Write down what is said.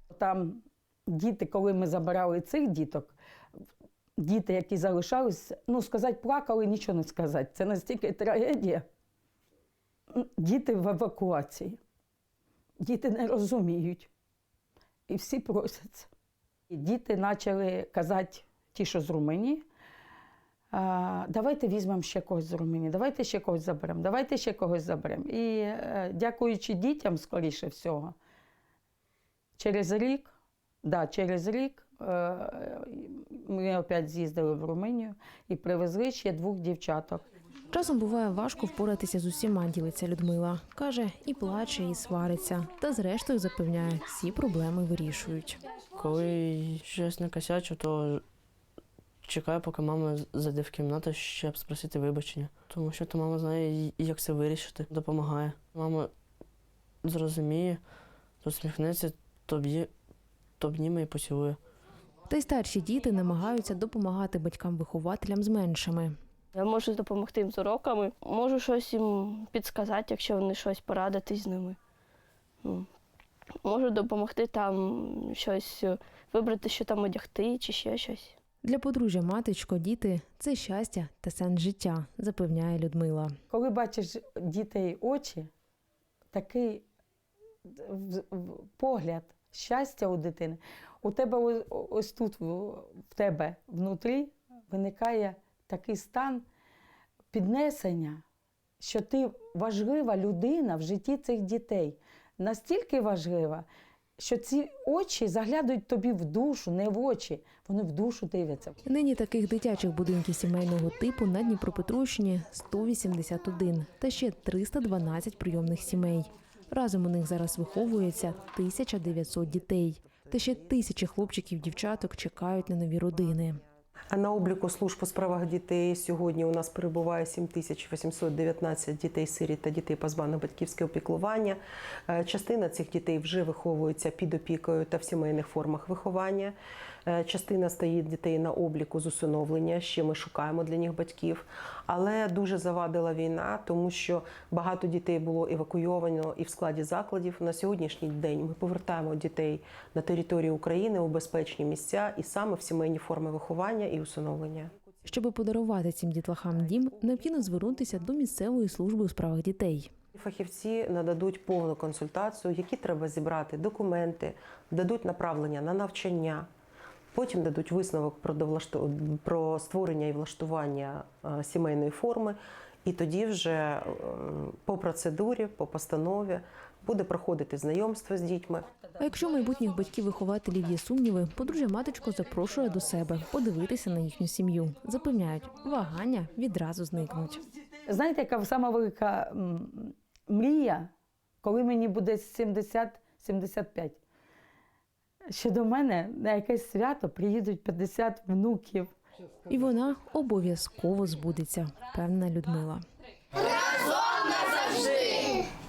Там діти, коли ми забирали цих діток, діти, які залишались, ну сказати, плакали, нічого не сказати. Це настільки трагедія. Діти в евакуації. Діти не розуміють. І всі просяться. Діти почали казати ті, що з Румунії. Давайте візьмемо ще когось з Румунії, давайте ще когось заберемо, давайте ще когось заберемо. І е, дякуючи дітям, скоріше всього, через рік, да, через рік е, ми опять з'їздили в Румунію і привезли ще двох дівчаток. Часом буває важко впоратися з усіма, ділиться Людмила. Каже, і плаче, і свариться. Та зрештою запевняє, всі проблеми вирішують. Коли щось накосячу, то чекаю, поки мама зайде в кімнату, щоб спросити вибачення. Тому що то мама знає, як це вирішити, допомагає. Мама зрозуміє, посміхнеться, тобі, то обніме і поцілує. Та й старші діти намагаються допомагати батькам-вихователям з меншими. Я можу допомогти їм з уроками, можу щось їм підсказати, якщо вони щось порадитись з ними. Ну, Можу допомогти там щось е, вибрати, що там одягти, чи ще щось. Для подружжя маточко діти це щастя та сенс життя, запевняє Людмила. Коли бачиш дітей очі, такий погляд, щастя у дитини, у тебе ось, тут в тебе внутрі виникає такий стан піднесення, що ти важлива людина в житті цих дітей. Настільки важлива, що ці очі заглядують тобі в душу, не в очі, вони в душу дивляться. Нині таких дитячих будинків сімейного типу на Дніпропетровщині 181 та ще 312 прийомних сімей. Разом у них зараз виховується 1900 дітей. Та ще тисячі хлопчиків дівчаток чекають на нові родини. На обліку служб у справах дітей сьогодні у нас перебуває 7819 дітей сиріт та дітей позбавлених батьківського опіклування. Е, Частина цих дітей вже виховується під опікою та в сімейних формах виховання. Е, Частина стоїть дітей на обліку з усиновлення. Ще ми шукаємо для них батьків. Але дуже завадила війна, тому що багато дітей було евакуйовано і в складі закладів. На сьогоднішній день ми повертаємо дітей на територію України у безпечні місця і саме в сімейні форми виховання і усиновлення. Щоби подарувати цим дітлахам дім, необхідно звернутися до місцевої служби у справах дітей. Фахівці нададуть повну консультацію, які треба зібрати документи, дадуть направлення на навчання. Потім дадуть висновок про, довлашту... про створення і влаштування е, сімейної форми, і тоді вже е, по процедурі, по постанові буде проходити знайомство з дітьми. А якщо майбутніх батьків-вихователів є сумніви, подружжя маточко запрошує до себе подивитися на їхню сім'ю. Запевняють, вагання відразу зникнуть. Знаєте, яка сама велика мрія, коли мені буде 70-75? Що до мене на якесь свято приїдуть 50 внуків. І вона обов'язково збудеться, певна Людмила. Разом назавжди!